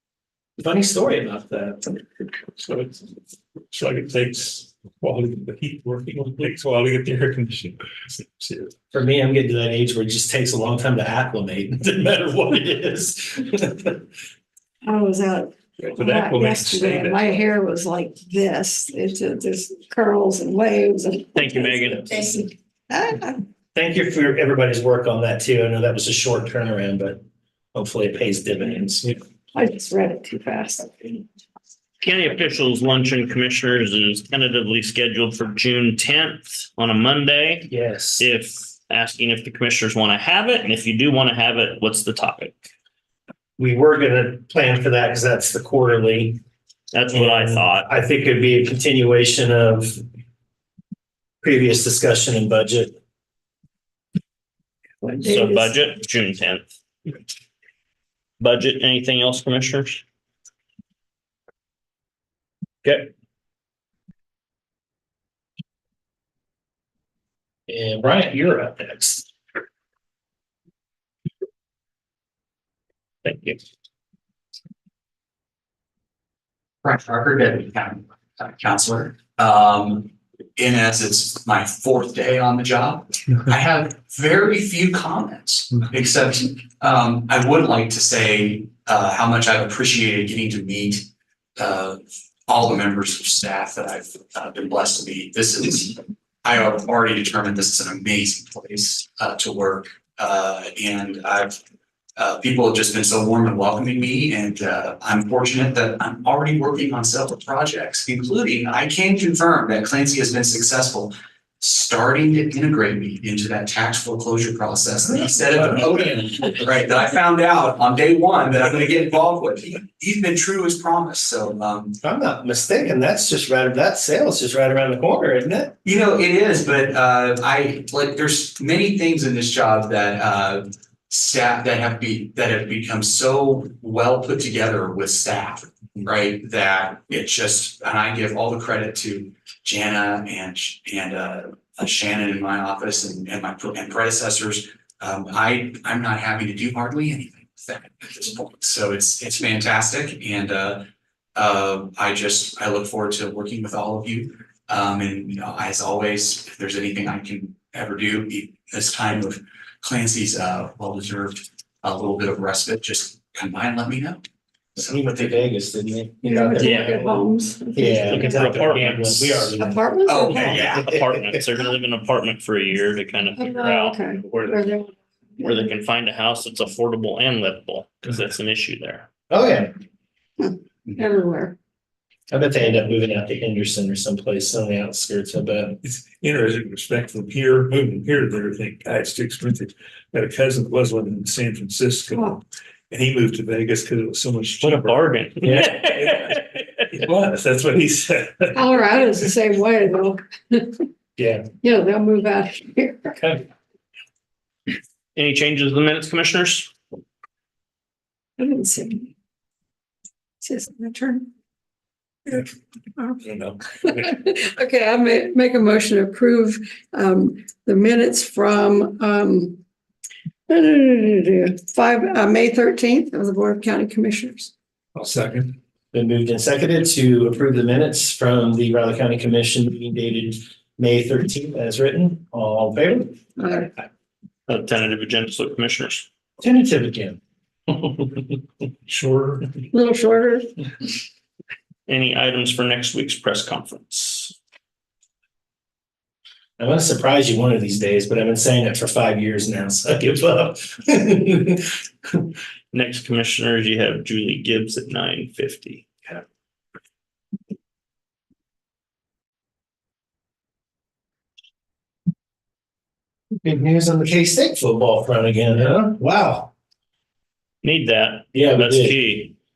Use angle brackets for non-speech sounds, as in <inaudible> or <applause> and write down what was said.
Funny story about that. So it's, it's like it takes a while to get the heat working, it takes a while to get the air conditioning. Seriously. For me, I'm getting to that age where it just takes a long time to acclimate, <laughs> no matter what it is. <laughs> I was out But that will make it yesterday, and my stay. hair was like this, it's, uh, there's curls and waves and. Thank you, Megan. Thank you. Ah, Thank you for everybody's work on that too. I know that was a short turnaround, but hopefully it pays dividends. I just read it too fast. County officials luncheon commissioners is tentatively scheduled for June tenth on a Monday. Yes. If asking if the commissioners want to have it, and if you do want to have it, what's the topic? We were gonna plan for that because that's the quarterly. That's what I thought. I think it'd be a continuation of previous discussion and budget. What day So is- budget, June tenth. Budget, anything else, commissioners? Okay, And Brian, you're up next. thank you. Brent Parker, deputy county uh, counselor. Um, in as it's my fourth day on the job, I have very few comments, except um, I would like to say uh, how much I've appreciated getting to meet uh, all the members of staff that I've uh, been blessed to meet. This is, I have already determined this is an amazing place uh, to work. Uh, and I've uh, people have just been so warm and welcoming me, and uh, I'm fortunate that I'm already working on several projects, including I can confirm that Clancy has been successful starting to integrate me into that tax foreclosure process that he said at the podium, right? That I found out on day one that I'm going to get involved with. He, he's been true as promised. So um, If I'm not mistaken, that's just right, that sale's just right around the corner, isn't it? You know, it is, but uh, I like, there's many things in this job that uh, staff that have be, that have become so well put together with staff. Right, that it just, and I give all the credit to Jana and Sh- and uh, uh, Shannon in my office and and my pre- and predecessors. Um, I I'm not having to do hardly anything with that at this point, so it's it's fantastic and uh. Uh, I just, I look forward to working with all of you um, and, you know, as always, if there's anything I can ever do, e- this time of Clancy's, uh, well-deserved, a little bit of respite, just come by and let me know. He went to Vegas, didn't he? You know, it's Yeah. like at homes. Yeah. Looking for apartments. We are. Apartments? or Oh, homes? yeah. <laughs> Apartments, they're gonna live in an apartment for a year to kind of figure Oh, out Okay. where, Or they're- where they can find a house that's affordable and livable, because that's an issue there. Oh, yeah. Everywhere. I bet they end up moving out to Henderson or someplace on the outskirts of it. It's interesting respect from here, moving here to there, I think, God, it's too expensive. Got a cousin that was living in San <laughs> Francisco. And he moved to Vegas because it was so much What a cheaper. bargain. Yeah. It was, that's what he said. Colorado's the same way, though. Yeah. <laughs> You know, they'll move out here. Okay. <laughs> Any changes to the minutes, commissioners? I didn't see. any. It's just my turn. Yeah. Oh. I don't know. <laughs> Okay, I ma- make a motion to approve um the minutes from um. Five, uh, May thirteenth of the Board of County Commissioners. I'll second. Been moved and seconded to approve the minutes from the Riley County Commission meeting dated May thirteenth as written. All in Uh, favor? Uh, Tentative agenda, so commissioners. Tentative again. Sure. a little shorter, Any items for next week's press conference? I'm gonna surprise you one of these days, but I've been saying it for five years now, so I give up. <laughs> Next commissioners, you have Julie Gibbs at nine fifty. Good news on the K-State football front again, huh? Wow. Need that. Oh, Yeah, we That's did. key,